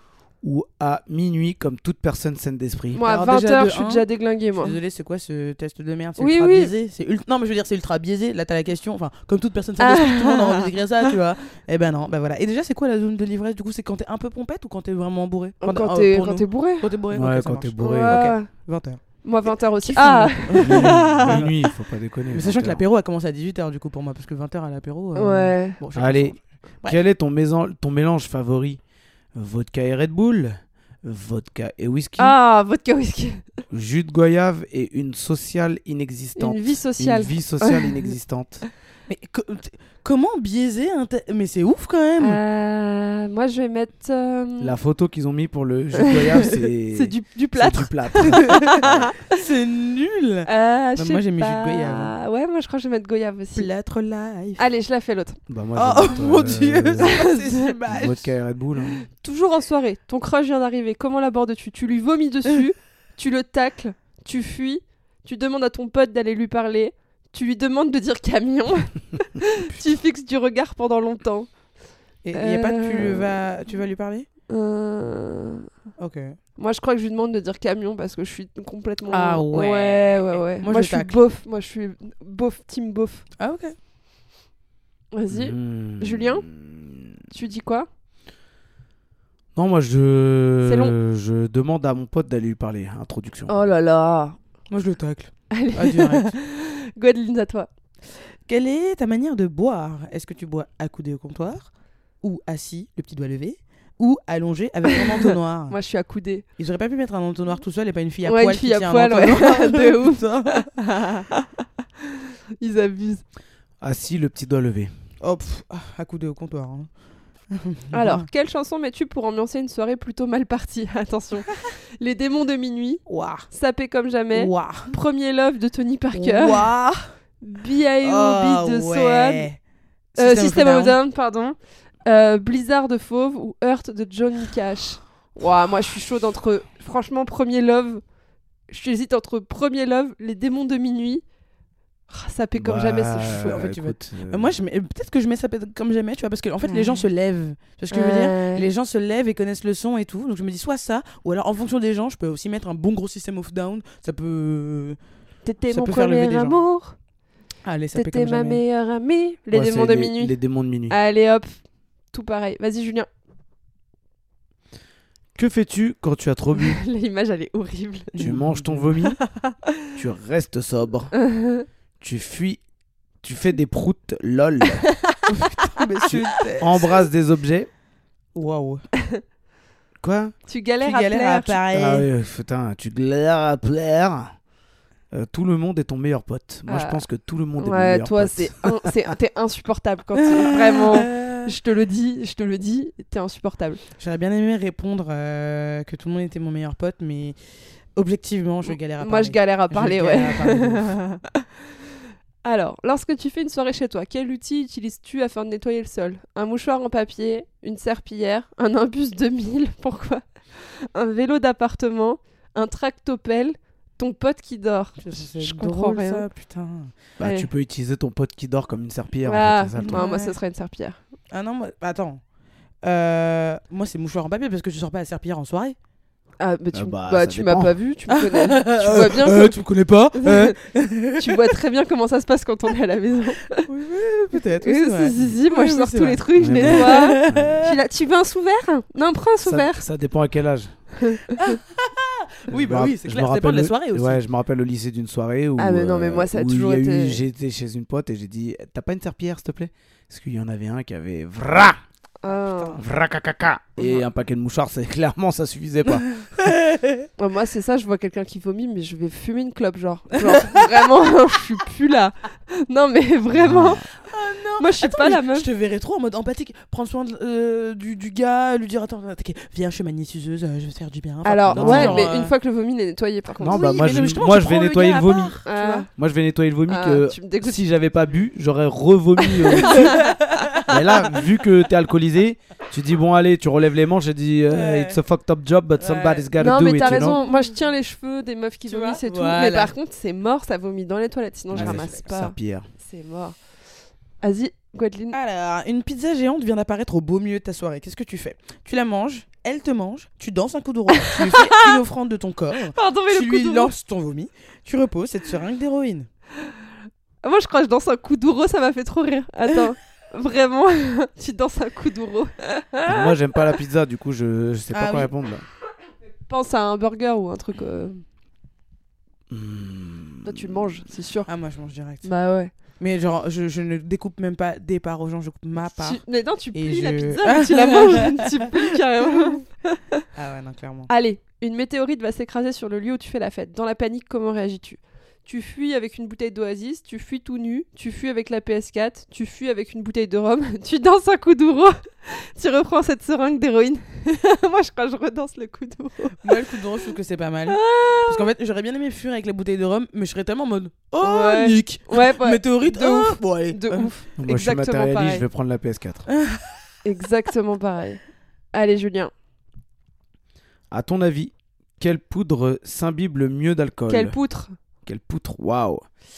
Ou à minuit comme toute personne saine d'esprit Moi, à Alors, déjà, 20h, de je suis un, déjà déglingué, Je moi. suis Désolé, c'est quoi ce test de merde C'est Oui, ultra oui. biaisé. C'est ul- Non, mais je veux dire, c'est ultra biaisé. Là, t'as la question. Enfin, comme toute personne, ça tout le monde a envie d'écrire ça, tu vois. Eh ben non, ben voilà. Et déjà, c'est quoi la zone de livresse Du coup, c'est quand t'es un peu pompette ou quand t'es vraiment bourré Quand, ah, t'es, pour quand nous. t'es bourré. Quand t'es bourré. Ouais, ok, ça quand t'es marche. bourré. Ouais. 20h. Moi, 20h aussi. Qui Ah Minuit, minuit, faut pas déconner. Mais sachant que 20h. l'apéro a commencé à 18h, du coup, pour moi, parce que 20h à l'apéro. euh, Ouais. bon, chacun Allez, son- Ouais. quel est ton, mésan- ton mélange favori Vodka et Red Bull Vodka et whisky Ah, vodka whisky. Jus de goyave et une sociale inexistante Une vie sociale. Mm. Une vie sociale inexistante. Mais co- t- comment biaiser un te- Mais c'est ouf quand même. Euh, moi, je vais mettre. euh, La photo qu'ils ont mis pour le jus de goyave, c'est... C'est du, du c'est plâtre. du plâtre. c'est nul. Euh, je Non, sais Bah, moi, j'ai mis jus de pas. goyave. Ouais, moi, je crois que je vais mettre goyave aussi. Plâtre live. Allez, je la fais l'autre. Bah, moi, je Oh vais mettre, mon euh, dieu, c'est si mal. Vodka et Red Bull. hein. Toujours en soirée, ton crush vient d'arriver, comment l'abordes-tu Tu lui vomis dessus, tu le tacles, tu fuis, tu demandes à ton pote d'aller lui parler, tu lui demandes de dire camion, tu fixes du regard pendant longtemps. Et il a pas tu Euh. vas, tu vas lui parler Euh, Ok. Moi, je crois que je lui demande de dire camion parce que je suis complètement. Ah ouais. Ouais, ouais, ouais. Moi, je Moi, je, suis tacle. beauf, moi, je suis beauf, team beauf. Ah ok. Vas-y, Mm. Mmh. Julien tu dis quoi Non, moi, je... C'est je demande à mon pote d'aller lui parler. Introduction. Oh là là Moi je le tacle. Allez, Ah, direct. Gwendoline, à toi. Quelle est ta manière de boire Est-ce que tu bois accoudé au comptoir ou assis, le petit doigt levé ou allongé avec un entonnoir Moi, je suis accoudée. Ils auraient pas pu mettre un entonnoir tout seul et pas une fille à Ouais, poil une qui fille à tient poil, un ouais. entonnoir. De ouf. Putain. Ils abusent. Assis, le petit doigt levé. Oh, pff, ah, accoudé au comptoir. hein. Alors, quelle chanson mets-tu pour ambiancer une soirée plutôt mal partie Attention. Les démons de minuit, Ouah. Sapé comme jamais, Ouah. Premier Love de Tony Parker, Ouah. B.I.O.B. de Oh, Sohan, ouais. System euh, of a System of a Down. Down, pardon, euh, Blizzard de Fauve ou Hurt de Johnny Cash. Ouah, moi je suis chaude entre, franchement, Premier Love. J'hésite entre Premier Love, Les démons de minuit. Ah, Sapé comme jamais, c'est chaud. en fait, tu veux. écoute, euh, Euh, Moi, je mets- peut-être que je mets ça peut-être comme jamais, tu vois, parce que en fait, les gens se lèvent. Tu vois ce que je veux dire Les gens se lèvent et connaissent le son et tout. Donc, je me dis soit ça, ou alors en fonction des gens, je peux aussi mettre un bon gros système of down. Ça peut. euh, T'étais ça mon peut faire lever premier des gens. amour, Allez, ça peut t'étais comme ma jamais. meilleure amie. Les ouais, démons c'est de minuit. Ah. Les démons de minuit. Allez hop, tout pareil. Vas-y Julien, Que fais-tu quand tu as trop bu l'image elle est horrible. Tu manges ton vomi, tu restes sobre, tu fuis, tu fais des proutes, lol, tu embrasses des objets. Waouh. Quoi tu Tu galères à galères à plaire. tu- pareil. Ah oui, putain, tu galères à plaire. Euh, tout le monde est ton meilleur pote. Moi, je Ah. pense que tout le monde est mon Ouais, meilleur toi pote. c'est in- c'est t'es insupportable quand tu- vraiment. Je te le dis, je te le dis, t'es insupportable. J'aurais bien aimé répondre euh, que tout le monde était mon meilleur pote, mais objectivement, je galère à Moi parler. je galère à Ah, Je parler, galère à parler ouais. Alors, lorsque tu fais une soirée chez toi, quel outil utilises-tu afin de nettoyer le sol Un mouchoir en papier, une serpillière, un imbus 2000, pourquoi Un vélo d'appartement, un tractopelle, ton pote qui dort. C'est- c'est Je drôle, comprends rien. ça, putain. Bah, Ouais. tu peux utiliser ton pote qui dort comme une serpillère. en Ah, fait, c'est ça, le truc. non, moi, Ouais. ce serait une serpillère. Ah non, moi, attends. Euh, moi, c'est mouchoir en papier parce que tu sors pas à serpillère en soirée. Ah, mais tu, Ah bah, bah, ça tu m'as dépend. pas vu, tu me connais. tu vois bien que- tu me connais pas hein. euh. tu vois très bien comment ça se passe quand on est à la maison. Oui, oui, peut-être. oui, Oui, c'est vrai. si, si, si, moi, Oui, je oui, sors c'est tous vrai. les trucs, je Mais les bon. vois. Ouais. Je suis là, tu veux un sous verre Non, prends un sous ça, verre. ça dépend à quel âge. Oui, Je bah me oui, rapp- c'est je clair, me ça dépend de la rappelle- soirée aussi. Ouais, je me rappelle au lycée d'une soirée où. euh, Ah, mais non, mais moi, ça a où toujours il y été- Eu... J'étais chez une pote et j'ai dit T'as pas une serpillère, s'il te plaît Parce qu'il y en avait un qui avait vra, Ah. vra, cacaca. Et un paquet de mouchards, c'est clairement, ça suffisait pas. Ouais, moi, c'est ça, je vois quelqu'un qui vomit, mais je vais fumer une clope, genre. Genre, vraiment, je suis plus là. Non, mais vraiment. Moi, je suis Attends, pas mais la meuf. Je te verrais trop en mode empathique, prendre soin de- euh, du, du gars, lui dire Attends, attends, t'inquiète, viens, je suis magnétiseuse, euh, je vais te faire du bien. Enfin, Alors, Non, ouais, genre, mais euh, une fois que le vomi est nettoyé, par contre. Non, oui, bah, moi, mais je- justement, moi, tu je vais prends le nettoyer gars le à vomi. part, tu Ah. vois. Moi, je vais nettoyer le vomi Ah, que tu me dégoûtes. si j'avais pas bu, j'aurais revomi. euh, dessus. Mais là, vu que t'es alcoolisé, tu dis bon allez, tu relèves les manches et dis euh, Ouais. it's a fucked up job, but somebody's gotta Non, do mais it. t'as you know. raison. Moi, je tiens les cheveux des meufs qui Tu vomissent vois et tout. Voilà. Mais par contre, c'est mort, ça vomit dans les toilettes. Sinon, je Ouais, ramasse c'est- pas. serpillère. C'est mort. Vas-y, Gwendoline. Alors, une pizza géante vient d'apparaître au beau milieu de ta soirée. Qu'est-ce que tu fais Tu la manges, elle te mange, tu danses un coup de roi, tu lui fais une offrande de ton corps, Pardon, mais tu le coup lui d'ouro. lances ton vomi, tu reposes cette seringue d'héroïne. Ah, Moi, je crois que je danse un coup d'ouro, ça m'a fait trop rire. Attends, vraiment, tu danses un coup d'ouro. Moi, j'aime pas la pizza, du coup, je, je sais pas Ah quoi oui. répondre. Là. Pense à un burger ou un truc. euh, Hmm. Toi, tu le manges, c'est sûr. Ah, moi, je mange direct. Bah ouais. Mais genre, je, je ne découpe même pas des parts aux gens, je coupe ma part. Tu- Mais non, tu Et plies la je- pizza, mais tu la manges, tu plies carrément. Ah ouais, non, clairement. Allez, une météorite va s'écraser sur le lieu où tu fais la fête. Dans la panique, comment réagis-tu Tu fuis avec une bouteille d'oasis, tu fuis tout nu, tu fuis avec la PS4, tu fuis avec une bouteille de rhum, tu danses un coup d'ouro, tu reprends cette seringue d'héroïne. Moi, je crois que je redanse le coup d'ouro. Moi, le coup de rhum, je trouve que c'est pas mal. Ah. Parce qu'en fait, j'aurais bien aimé fuir avec la bouteille de rhum, mais je serais tellement en mode Oh, Ouais. Nick Ouais, ouais. Météorite de ah, ouf. Bon, allez. De Euh, ouf. Moi, je suis Exactement matérialiste, pareil. je vais prendre la PS4. Exactement pareil. Allez, Julien, À ton avis, quelle poudre s'imbibe le mieux d'alcool quelle poutre Quelle poutre Waouh